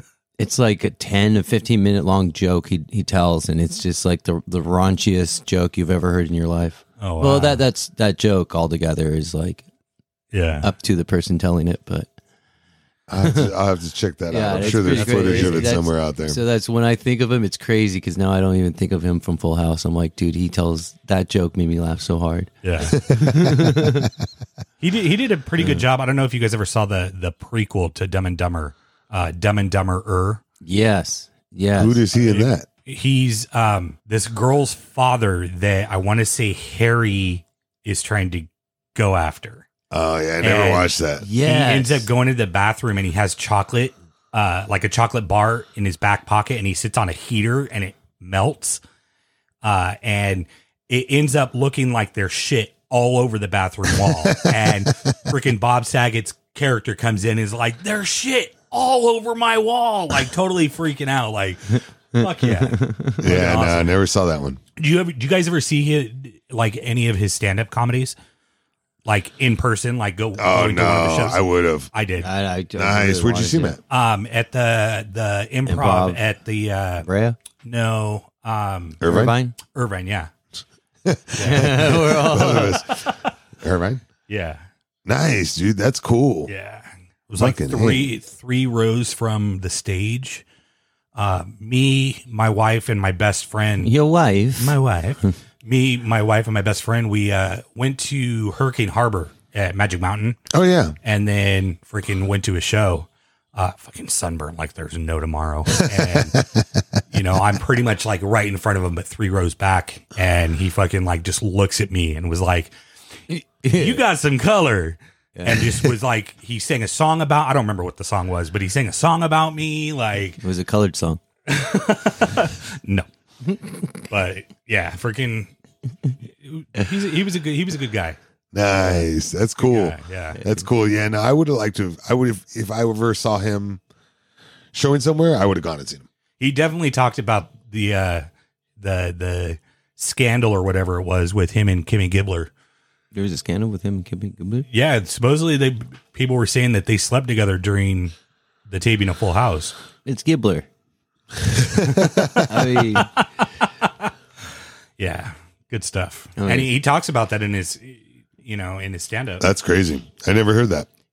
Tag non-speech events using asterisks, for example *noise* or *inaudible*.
*laughs* it's like a ten to fifteen minute long joke he he tells, and it's just like the the raunchiest joke you've ever heard in your life. Oh, wow. Well, that that's that joke altogether is like Yeah. up to the person telling it, but I'll have, to, I'll have to check that Yeah, out. I'm it's sure there's pretty footage crazy. of it That's- somewhere out there. so that's when I think of him, it's crazy because now I don't even think of him from Full House. I'm like, dude, he tells that joke made me laugh so hard. Yeah. *laughs* he did he did a pretty good job. I don't know if you guys ever saw the the prequel to Dumb and Dumber, uh Dumb and Dumber Er. Yes, yes, Who does he in that? He's um this girl's father that I want to say Harry is trying to go after. Oh yeah, I never And- watched that. yes. He ends up going to the bathroom and he has chocolate uh like a chocolate bar in his back pocket and he sits on a heater and it melts. Uh and it ends up looking like there's shit all over the bathroom wall. and freaking Bob Saget's character comes in and is like, there's shit all over my wall. Like totally freaking out. Like, fuck yeah. Yeah, no, I awesome. never saw that one. Do you ever? Do you guys ever see him, like any of his stand-up comedies, like in person? Like go. Oh go to no, one of the shows? I would have. I did. I, I, I Nice. really Where'd you wanted see to. him at? Um, at the the improv, Improv. at the uh, Brea? no, um, Irvine. Irvine? Irvine. Yeah, *laughs* *laughs* We're all- Both of us. Irvine. yeah. Nice, dude. That's cool. Yeah. It was like Fucking three three rows from the stage. Uh, me, my wife, and my best friend. Your wife. *laughs* My wife. *laughs* me, my wife, and my best friend. We uh, went to Hurricane Harbor at Magic Mountain, Oh yeah. and then freaking went to a show. Uh, fucking sunburned like there's no tomorrow. And *laughs* you know, I'm pretty much like right in front of him, but three rows back, and he fucking like just looks at me and was like, you got some color. And just was like, he sang a song about, I don't remember what the song was, but he sang a song about me. Like, it was a colored song. no. but yeah, freaking. He's a, he was a good he was a good guy. Nice. That's cool. Yeah, yeah. That's cool. Yeah. No, I would have liked to. Have, I would have if I ever saw him showing somewhere. I would have gone and seen him. He definitely talked about the uh the the scandal or whatever it was with him and Kimmy Gibbler. There was a scandal with him and Kimmy Gibbler. Yeah, supposedly they people were saying that they slept together during the taping of Full House. It's Gibbler. *laughs* I mean, Yeah, good stuff. Oh, and yeah. he, he talks about that in his, you know, in his stand up. That's crazy. I never heard that.